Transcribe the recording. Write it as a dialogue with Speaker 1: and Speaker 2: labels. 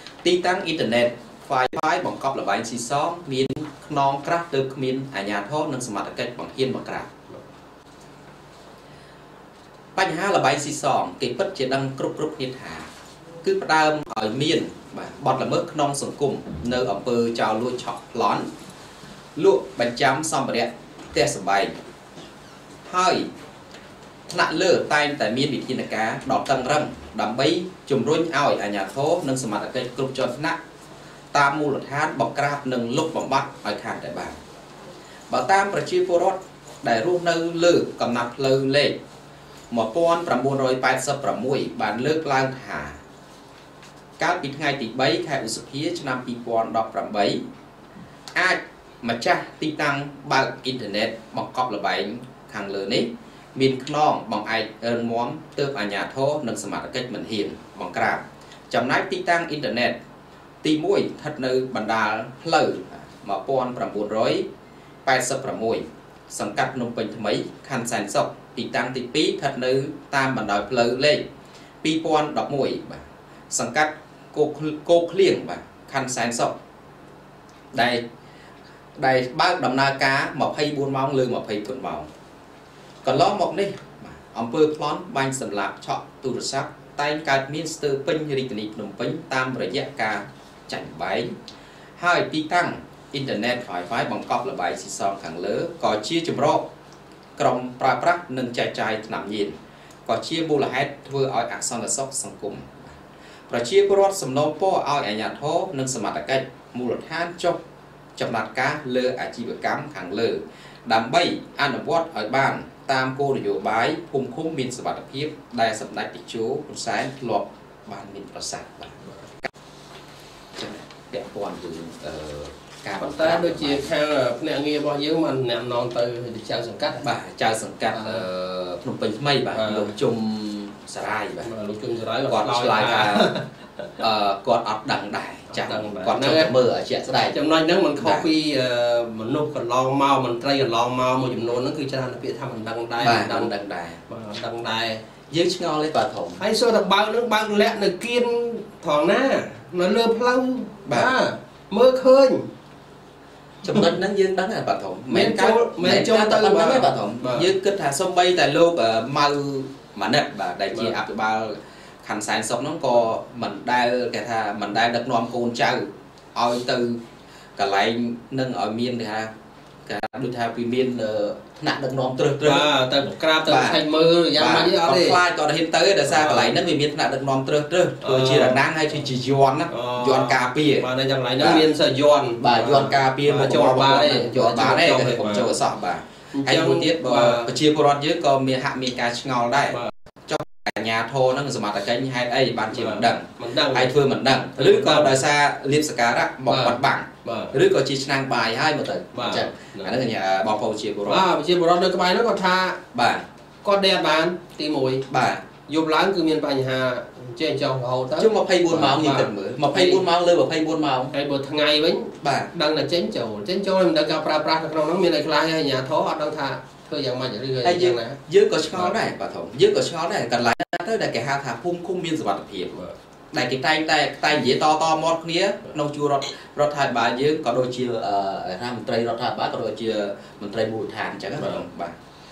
Speaker 1: ទីតាំងអ៊ីនធឺណិត Wi-Fi បង្កប់លបែងស៊ីសងមានខ្នងក្រាស់ទៅគ្មានអាជ្ញាធរនិងសមត្ថកិច្ចបង្ហ៊ានបង្ក្រាបបញ្ហាលបែងស៊ីសងគេពិតជាដឹងគ្រប់គ្រប់គ្នាថាគឺផ្ដើមឲ្យមានបាទបទល្មើសក្នុងសង្គមនៅអំពើចោលលួចឆក់ប្លន់លក់បញ្ចាំសម្ភារៈផ្ទះសម្បែងហើយ ថ្នាក់លើតែងតែមានវិធានការដ៏តឹងរឹងដើម្បីជំរុញឲ្យអាជ្ញាធរនិងសមត្ថកិច្ចគ្រប់ជាន់ថ្នាក់តាមមូលដ្ឋានបង្ក្រាបនិងលុបបំបាត់ឲ្យខាតតែបានបើតាមប្រជាពលរដ្ឋដែលរស់នៅលើកំណាត់ផ្លូវលេខ1986បានលើកឡើងថាកាលពីថ្ងៃទី3ខែឧសភាឆ្នាំ2018អាចម្ចាស់ទីតាំងបើកអ៊ីនធឺណិតបង្កប់លបែងខាងលើនេះ មានខ្នងបង្អែករឹងមាំទើបអាជ្ញាធរនិងសមត្ថកិច្ចមិនហ៊ានបង្ក្រាបចំណែកទីតាំងអ៊ីនធឺណិតទី1ស្ថិតនៅបណ្ដាលផ្លូវ1986សង្កាត់ភ្នំពេញថ្មីខណ្ឌសែនសុខទីតាំងទី2ស្ថិតនៅតាមបណ្ដោយផ្លូវលេខ2011បាទសង្កាត់គោគោឃ្លៀងបាទខណ្ឌសែនសុខដែលដែលបើកដំណើរការ24ម៉ោងលើ24ម៉ោង កន្លងមកនេះអង្គើប្លន់បាញ់សម្លាប់ឆក់ទូរស័ព្ទតែងកើតមានស្ទើរពេញរាជធានីភ្នំពេញតាមរយៈការចាញ់បែងហើយទីតាំងអ៊ីនធឺណិត Wi-Fi បង្កប់លបាយស៊ីសងខាងលើក៏ជាចម្រោកក្រុមប្រើប្រាស់និងចែកចាយថ្នាំញៀនក៏ជាមូលហេតុធ្វើឲ្យអសន្តិសុខសង្គមប្រជាពលរដ្ឋសំណូមពរឲ្យអាជ្ញាធរនិងសមត្ថកិច្ចមូលដ្ឋានចុះ ចំណាត់ការលើអាជីវកម្មខាងលើ ដើម្បីអនុវត្តឲ្យបាន តាមគោលនយោបាយភូមិឃុំមានសុវត្ថិភាព ដែលសម្ដេចតេជោហ៊ុនសែនធ្លាប់បានមានប្រសាសន៍បាទចឹងពាក់ព័ន្ធគឺអឺ
Speaker 2: ការប៉ុន្តែដូចជាខាងភ្នាក់ងាររបស់យើងមិនណែនាំទៅចៅសង្កាត់
Speaker 1: បាទចៅសង្កាត់ភ្នំពេញថ្មីបាទលោកជុំសារាយ
Speaker 2: បាទលោកជុំសារាយ
Speaker 1: គាត់ឆ្លើយថាអឺគាត់អត់ដឹងដែរ ចាស់គាត់ចង់មើលជាក់ស្ដែង
Speaker 2: ចំណុចហ្នឹងมันខុសពីមនុស្សកន្លងមកមន្ត្រីកន្លងមកមួយចំនួនហ្នឹងគឺច្រើនពាក្យថាមិនដឹងដែរ
Speaker 1: មិនដឹងដឹងដែរ
Speaker 2: បាទដឹងដែរ
Speaker 1: យើងឆ្ងល់ទេបាទធំ
Speaker 2: ហើយសូតែបើកនឹងបើកលាក់នៅគៀនត្រង់ណានៅលើផ្លូវបាទមើលឃើញ
Speaker 1: ចំណុចហ្នឹងយើងដឹងហើយបាទធំ
Speaker 2: មិនចូលមិនចូលទៅ
Speaker 1: ហ្នឹងទេបាទធំយើងគិតថាសំបីតែលោកម៉ៅម៉ានិតបាទដែលជាអភិបាល ខណ្ឌសែនសុខហ្នឹងក៏មិនដែលគេថាមិនដែលដឹកនាំកូនចៅឲ្យទៅកន្លែងនឹងឲ្យមានគេថាគេដូចថាពីមានថ្នាក់ដឹកនាំត្រឹសត្រឹស
Speaker 2: បាទទៅក្រាបទៅឆែកមើលយ៉ាងម៉េច
Speaker 1: អត់ទេខ្លាចក៏ហ៊ានទៅដោយសារកន្លែងហ្នឹងវាមានថ្នាក់ដឹកនាំត្រឹសត្រឹសធ្វើជារណាំងហើយជាយន់ណាយន់ការពារ
Speaker 2: បាទនៅយ៉ាងកន្លែងហ្នឹងមានសយន់
Speaker 1: បាទយន់ការពារមកចូលបានទេចូលបានទេកុំចូលអសោះបាទហើយមួយទៀតប្រជាពលរដ្ឋយើងក៏មានហាក់មានការឆ្ងល់ដែរ អាញាធរហ្នឹងសមត្ថកិច្ចហេតុអីបានជាមិនដឹង
Speaker 2: មិនដឹង
Speaker 1: ហើយធ្វើមិនដឹងឬក៏ដោយសារលៀបសការៈមកបាត់បាំងឬក៏ជាឆ្នាំងបាយហើយមើលទៅអញ្ចឹងអាហ្នឹងបងប្អូនជាពលរដ្ឋ
Speaker 2: បាទជាពលរដ្ឋនៅក្បែរនោះគាត់ថា
Speaker 1: បាទ
Speaker 2: គាត់ដេកបានទី1
Speaker 1: បាទ
Speaker 2: យប់ឡើងគឺមានបញ្ហាចេះចង់រហូតទៅ
Speaker 1: ជុំ24ម៉ោងយើងគិតមើល24ម៉ោងលើ24ម៉ោង
Speaker 2: ហើយបើថ្ងៃវិញ
Speaker 1: បាទ
Speaker 2: ដឹងតែចេញចូលចេញចូលមិនដឹងការប្រើប្រាស់នៅក្នុងនោះមានអីខ្លះហើយអាជ្ញាធរអត់ដឹងថា ធ្វើយ៉ាងម៉េចឬ
Speaker 1: យ៉ាងណាយើងក៏ឆ្ងល់ដែរបាទធំយើងក៏ឆ្ងល់ដែរកន្លែងទៅដែលគេហៅថាភូមិឃុំមានសុវត្ថិភាពដែលគេតែងតែតែនិយាយតតមាត់គ្នាក្នុងជួររដ្ឋរដ្ឋាភិបាលយើងក៏ដូចជារដ្ឋមន្ត្រីរដ្ឋាភិបាលក៏ដូចជាមន្ត្រីមូលដ្ឋានអញ្ចឹងបាទបាទ